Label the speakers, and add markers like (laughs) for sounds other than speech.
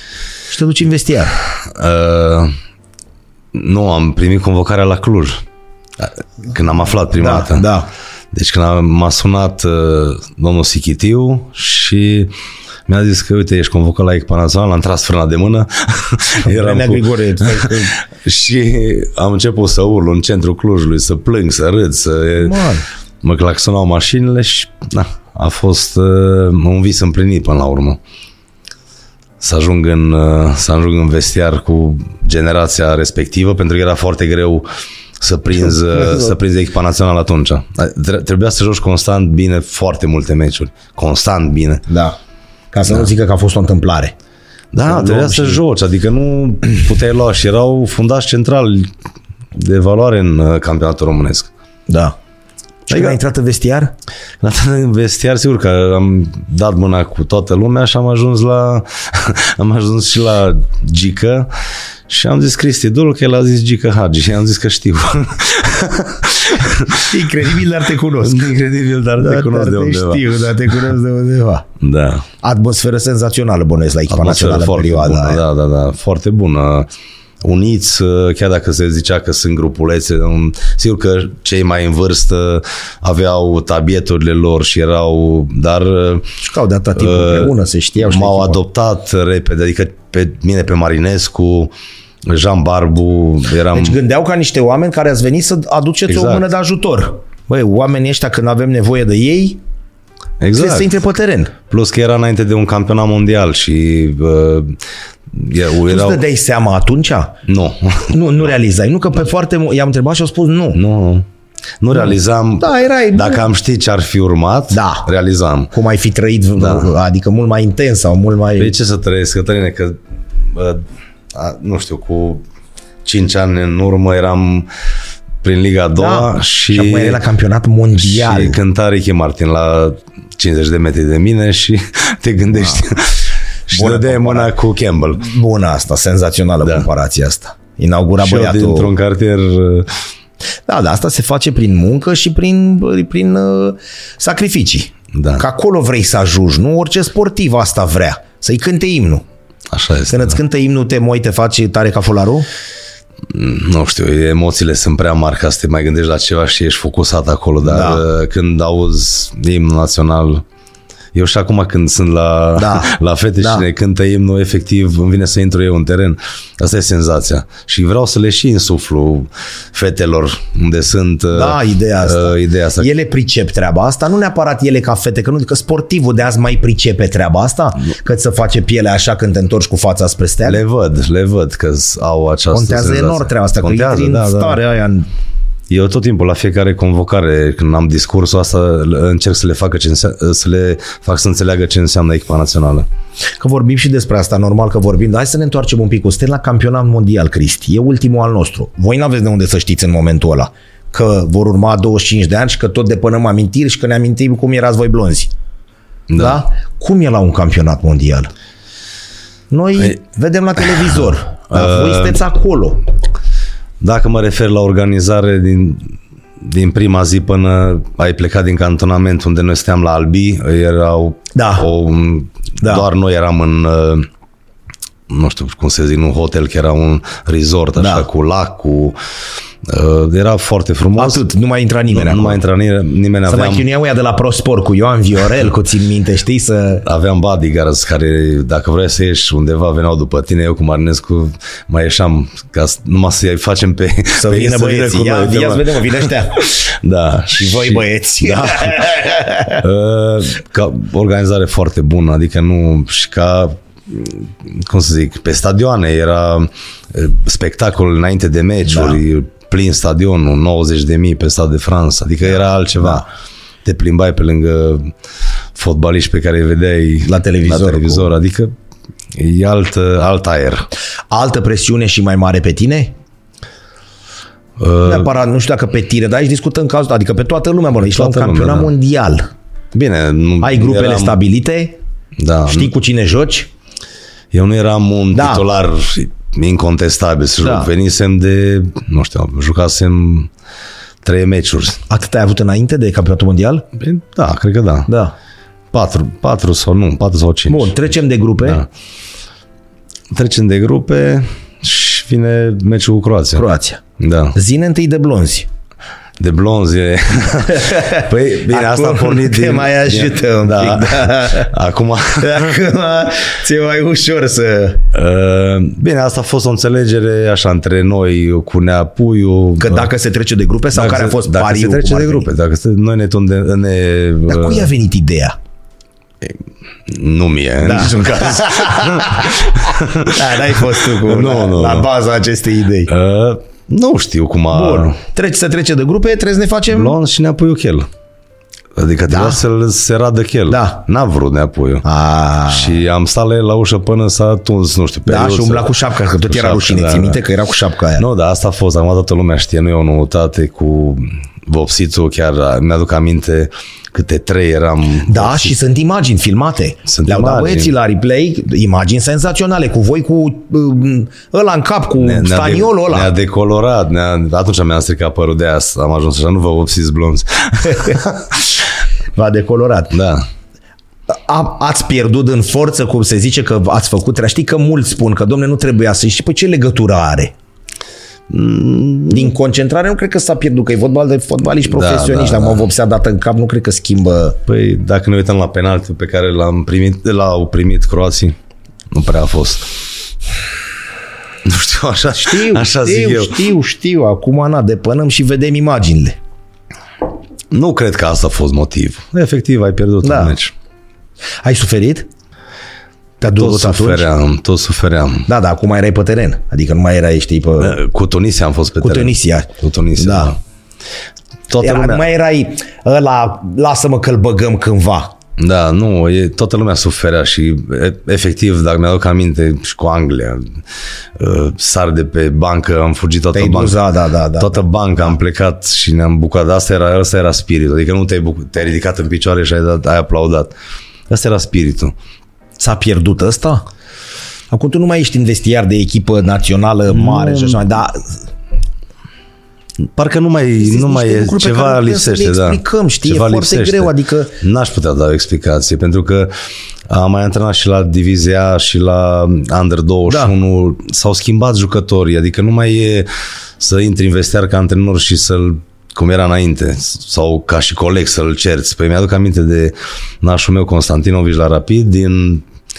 Speaker 1: și te duci în vestiar.
Speaker 2: Uh, nu, am primit convocarea la Cluj. uh, Când am aflat prima
Speaker 1: Da,
Speaker 2: dată.
Speaker 1: da.
Speaker 2: Deci când am, m-a sunat uh, domnul Sichitiu și mi-a zis că uite, ești convocat la echipa națională, am tras frâna de mână. (laughs) Eram
Speaker 1: Renea (laughs)
Speaker 2: cu...
Speaker 1: Grigore,
Speaker 2: Și am început să urlu în centrul Clujului, să plâng, să râd, să...
Speaker 1: Man.
Speaker 2: Mă claxonau mașinile și na, a fost uh, un vis împlinit până la urmă. Să ajung, în, uh, să ajung în vestiar cu generația respectivă, pentru că era foarte greu să prinzi, uh, să prinzi echipa națională atunci. Tre- Trebuia să joci constant bine foarte multe meciuri. Constant bine.
Speaker 1: da. Ca să da. nu zică că a fost o întâmplare.
Speaker 2: Da, trebuia să joci, adică nu puteai lua și erau fundași centrali de valoare în uh, campionatul românesc.
Speaker 1: Da.
Speaker 2: Adică-
Speaker 1: Și când ai intrat în vestiar?
Speaker 2: La tata în vestiar, sigur că am dat mâna cu toată lumea și am ajuns la (laughs) am ajuns și la Gică și am zis Cristi Dul că el a zis Gică Hagi și am zis că știu. (laughs)
Speaker 1: Incredibil, dar te cunosc. (laughs)
Speaker 2: Sunt incredibil, Da, dar
Speaker 1: Da,
Speaker 2: te cunosc de undeva.
Speaker 1: dar te cunosc de undeva.
Speaker 2: Da.
Speaker 1: Atmosferă senzațională, bănuiesc, la echipa
Speaker 2: Atmosferă
Speaker 1: națională în
Speaker 2: foarte
Speaker 1: perioada
Speaker 2: bună,
Speaker 1: aia.
Speaker 2: da, da, da, foarte bună. Uniți, ă, chiar dacă se zicea că sunt grupulețe, um, sigur că cei mai în vârstă aveau tabieturile lor și erau, dar
Speaker 1: Și că au de atâta timp
Speaker 2: Uh,
Speaker 1: împreună, se știau. și
Speaker 2: M-au
Speaker 1: echipa.
Speaker 2: adoptat repede, adică pe mine, pe Marinescu, Jean Barbu, eram...
Speaker 1: Deci gândeau ca niște oameni care ați venit să aduceți o
Speaker 2: Exact.
Speaker 1: mână de ajutor. Băi, oamenii ăștia când avem nevoie de ei, trebuie
Speaker 2: exact.
Speaker 1: să intre pe teren.
Speaker 2: Plus că era înainte de un campionat mondial și uh, erau...
Speaker 1: Nu-ți
Speaker 2: erau...
Speaker 1: dădeai seama atunci?
Speaker 2: Nu, (laughs)
Speaker 1: Nu, nu realizai. Nu că pe foarte mult i-am întrebat și au spus nu.
Speaker 2: nu, nu realizam...
Speaker 1: Da, erai-
Speaker 2: Dacă am ști ce ar fi urmat,
Speaker 1: Da.
Speaker 2: realizam.
Speaker 1: Cum ai fi trăit,
Speaker 2: Da.
Speaker 1: adică mult mai intens sau mult mai...
Speaker 2: Păi ce să trăiesc, Cătăline, că bă, a, nu știu, cu 5 ani în urmă eram prin Liga a doua
Speaker 1: da.
Speaker 2: și...
Speaker 1: și acum e la campionat mondial.
Speaker 2: Și cânta Ricky Martin la 50 de metri de mine și (laughs) te gândești.
Speaker 1: Da.
Speaker 2: și
Speaker 1: Bună
Speaker 2: dădeai mâna cu
Speaker 1: Da,
Speaker 2: Campbell.
Speaker 1: Bună asta, senzațională da. comparația asta. Inaugura
Speaker 2: Și eu
Speaker 1: băiatul.
Speaker 2: dintr-un cartier... uh,
Speaker 1: Da, da, asta se face prin muncă și prin, prin uh, sacrificii.
Speaker 2: Da,
Speaker 1: Că acolo vrei să ajungi, nu orice sportiv asta vrea. Să-i cânte imnul.
Speaker 2: așa este.
Speaker 1: Când
Speaker 2: da. Uh,
Speaker 1: îți cântă imnul, te moi, te faci tare ca fularul?
Speaker 2: Nu știu, emoțiile sunt prea mari ca să te mai gândești la ceva și ești focusat acolo, dar
Speaker 1: Da.
Speaker 2: da. când auzi imnul național... Eu și acum când sunt la,
Speaker 1: Da.
Speaker 2: da. (laughs) la fete
Speaker 1: Da.
Speaker 2: da. și ne cântă imnul, efectiv îmi vine să intru eu în teren. Asta e senzația. Și vreau să le și insuflu fetelor unde sunt
Speaker 1: Da,
Speaker 2: uh,
Speaker 1: ideea asta.
Speaker 2: uh, ideea asta.
Speaker 1: Ele pricep treaba asta, nu neapărat ele ca fete, că nu că sportivul de azi mai pricepe treaba asta, că ți se face pielea așa când te întorci cu fața spre stea.
Speaker 2: Le văd, le văd că s- au această
Speaker 1: Contează
Speaker 2: senzație.
Speaker 1: enorm treaba asta, că
Speaker 2: Contează,
Speaker 1: intri
Speaker 2: da,
Speaker 1: în
Speaker 2: da.
Speaker 1: starea aia în
Speaker 2: Eu tot timpul la fiecare convocare, când am discursul asta, l- încerc să le, facă ce înse- să le fac să înțeleagă ce înseamnă echipa națională.
Speaker 1: Că vorbim și despre asta, normal că vorbim, dar hai să ne întoarcem un pic. Suntem la campionat mondial, Cristi, e ultimul al nostru. Voi nu aveți de unde să știți în momentul ăla că vor urma 25 de ani și că tot depănăm amintiri și că ne amintim cum erați voi blonzi. Da? da? Cum e la un campionat mondial? Noi Ei, vedem la (coughs) Uh, televizor, dar voi sunteți acolo.
Speaker 2: Dacă mă refer la organizare din din prima zi până ai plecat din cantonament unde noi steam la Albi, erau
Speaker 1: Da.
Speaker 2: o,
Speaker 1: Da.
Speaker 2: da. doar noi eram în uh, nu știu cum se zic, un hotel, că era un resort așa
Speaker 1: Da.
Speaker 2: da. cu lac, cu uh, era foarte frumos.
Speaker 1: Atât, nu mai intra nimeni
Speaker 2: Nu, nu
Speaker 1: acolo.
Speaker 2: mai intra nimeni, nimeni
Speaker 1: Să
Speaker 2: aveam,
Speaker 1: mai chinuiau ea de la Prospor cu Ioan Viorel, cu țin minte, știi, să...
Speaker 2: aveam bodyguards care dacă vrei să ieși undeva veneau după tine, eu cu Marinescu mai ieșeam ca să, numai să-i facem pe
Speaker 1: Păi Să
Speaker 2: pe ei
Speaker 1: vină băieții.
Speaker 2: cu
Speaker 1: Ia,
Speaker 2: noi,
Speaker 1: ia
Speaker 2: da.
Speaker 1: să vedem, vin (laughs) ăștia.
Speaker 2: Da.
Speaker 1: Și voi băieți. Da. (laughs)
Speaker 2: Uh, ca organizare foarte bună, adică nu și ca cum să zic, pe stadioane era uh, spectacol înainte de meciuri,
Speaker 1: Da.
Speaker 2: plin stadionul, 90 de mii pe Stade de France,
Speaker 1: Da.
Speaker 2: adică era altceva. Te plimbai pe lângă fotbaliști pe care îi vedeai
Speaker 1: La televizor,
Speaker 2: la televizor adică e alt, alt aer.
Speaker 1: Altă presiune și mai mare pe tine? Nu
Speaker 2: Uh,
Speaker 1: Neapărat, nu știu dacă pe tine, dar aici discutăm cazul, adică pe toată lumea, mă, ești la un
Speaker 2: toată
Speaker 1: campionat
Speaker 2: lumea, da.
Speaker 1: mondial.
Speaker 2: bine, nu,
Speaker 1: Ai
Speaker 2: nu
Speaker 1: grupele
Speaker 2: eram-
Speaker 1: stabilite,
Speaker 2: Da,
Speaker 1: știi cu cine joci,
Speaker 2: Eu nu eram un
Speaker 1: Da.
Speaker 2: da. titular incontestabil să
Speaker 1: Da.
Speaker 2: da. Venisem de, nu știu, jucasem trei meciuri.
Speaker 1: atât ai avut înainte de campionatul mondial?
Speaker 2: Bine, Da, cred că da. da. Patru, patru sau nu, patru sau cinci.
Speaker 1: Bun, trecem de grupe.
Speaker 2: Da. Trecem de grupe și vine meciul cu Croația.
Speaker 1: Croația.
Speaker 2: da.
Speaker 1: Zine întâi de blonzi.
Speaker 2: De
Speaker 1: (laughs)
Speaker 2: blonzie. păi, bine,
Speaker 1: Acum
Speaker 2: asta a pornit
Speaker 1: te
Speaker 2: din...
Speaker 1: mai ajută
Speaker 2: din-
Speaker 1: un
Speaker 2: da.
Speaker 1: pic, da.
Speaker 2: (laughs) Acum...
Speaker 1: Acum ți-e mai ușor să...
Speaker 2: Uh, Bine, asta a fost o înțelegere așa între noi cu Nea Puiu.
Speaker 1: Că
Speaker 2: Uh,
Speaker 1: dacă se trece de grupe sau care a
Speaker 2: se-
Speaker 1: fost
Speaker 2: dacă
Speaker 1: pariul?
Speaker 2: se trece
Speaker 1: cum ar
Speaker 2: de
Speaker 1: veni?
Speaker 2: grupe, Da. dacă se, noi ne tunde, ne, uh,
Speaker 1: Dar cui a venit ideea?
Speaker 2: nu mie, da. în niciun
Speaker 1: (laughs)
Speaker 2: caz.
Speaker 1: Da, n-ai fost tu cu,
Speaker 2: Nu,
Speaker 1: la,
Speaker 2: nu,
Speaker 1: la
Speaker 2: nu.
Speaker 1: baza acestei idei.
Speaker 2: uh, nu știu cum a
Speaker 1: Bun. Treci să trece de grupe, trebuie să ne facem...
Speaker 2: luat și ne-a puiu chel. Adică trebuia să-l se radă chel.
Speaker 1: Da.
Speaker 2: N-a vrut ne-a puiu.
Speaker 1: A,
Speaker 2: Și am stat la el la ușă până s-a tuns, nu știu, pe
Speaker 1: da,
Speaker 2: el
Speaker 1: și
Speaker 2: să-
Speaker 1: umbla cu șapca, că tot
Speaker 2: Cu
Speaker 1: era
Speaker 2: șapca, da,
Speaker 1: rușine. Ții minte că era cu șapca aia.
Speaker 2: Nu, dar asta a fost. Acum toată lumea știe, nu e o noutate cu vopsitul, chiar mi-aduc aminte câte trei eram.
Speaker 1: Da, și sunt imagini filmate.
Speaker 2: Sunt
Speaker 1: Le-au dat
Speaker 2: imagini.
Speaker 1: băieții la replay, imagini senzaționale, cu voi cu um, ăla în cap, cu ne,
Speaker 2: Ne-a de-
Speaker 1: staniolul ăla.
Speaker 2: Ne-a decolorat, ne-a, atunci mi-am stricat părul de aia, am ajuns așa, nu vă obsiți blonzi.
Speaker 1: (laughs) V-a decolorat.
Speaker 2: da.
Speaker 1: A, ați pierdut în forță, cum se zice, că ați făcut treaba. Știi că mulți spun că, domne, nu trebuia să ieși. Păi ce legătură are? Din concentrare nu cred că s-a pierdut, că e vorba de fotbaliști
Speaker 2: Mm. Da,
Speaker 1: profesioniști,
Speaker 2: da,
Speaker 1: dar mă
Speaker 2: da.
Speaker 1: vopsea dată în cap, nu cred că schimbă.
Speaker 2: Păi dacă ne uităm la penaltiul pe care l-am primit, l-au primit croații, nu prea a fost. Nu știu, așa,
Speaker 1: Știu,
Speaker 2: așa
Speaker 1: știu,
Speaker 2: zic eu.
Speaker 1: știu, știu, acum na, depănăm și vedem imaginile.
Speaker 2: Nu cred că asta a fost motiv. Efectiv, ai pierdut
Speaker 1: Da.
Speaker 2: da. un meci.
Speaker 1: Ai suferit? Te-a durut
Speaker 2: Tot
Speaker 1: atunci?
Speaker 2: sufeream, tot sufeream.
Speaker 1: Da, da, acum erai pe teren. Adică nu mai erai, știi, pe... Da,
Speaker 2: Cu Tunisia am fost pe
Speaker 1: cu
Speaker 2: teren.
Speaker 1: Tunisia.
Speaker 2: Cu Tunisia,
Speaker 1: Da.
Speaker 2: da. Toată
Speaker 1: Era,
Speaker 2: lumea...
Speaker 1: nu mai erai ăla, lasă-mă că-l băgăm cândva.
Speaker 2: Da, nu, e, toată lumea suferea și e, efectiv, dacă mi-aduc aminte, și cu Anglia, uh, sar de pe bancă, am fugit toată
Speaker 1: Te-ai dus,
Speaker 2: banca.
Speaker 1: da, da, da. da.
Speaker 2: Toată banca am plecat și ne-am bucurat. Asta era, asta era spiritul. Adică nu te-ai, buc- te-ai ridicat în picioare și ai, dat, ai aplaudat. Asta era spiritul.
Speaker 1: S-a pierdut ăsta? Acum tu nu mai ești în vestiar de echipă națională mare și așa mai, dar
Speaker 2: Parcă nu mai, nu
Speaker 1: niște
Speaker 2: mai e,
Speaker 1: lucruri pe care nu
Speaker 2: ceva
Speaker 1: putem
Speaker 2: lipsește,
Speaker 1: să le
Speaker 2: da.
Speaker 1: explicăm, știi, e
Speaker 2: ceva
Speaker 1: foarte greu, adică-
Speaker 2: N-aș putea da o explicație, pentru că am mai antrenat și la divizia A și la Under 21, da. s-au schimbat jucătorii, adică nu mai e să intri în vestiar ca antrenor și să-l cum era înainte, sau ca și coleg să-l cerți. Păi mi-aduc aminte de nașul meu Constantinovici la Rapid, din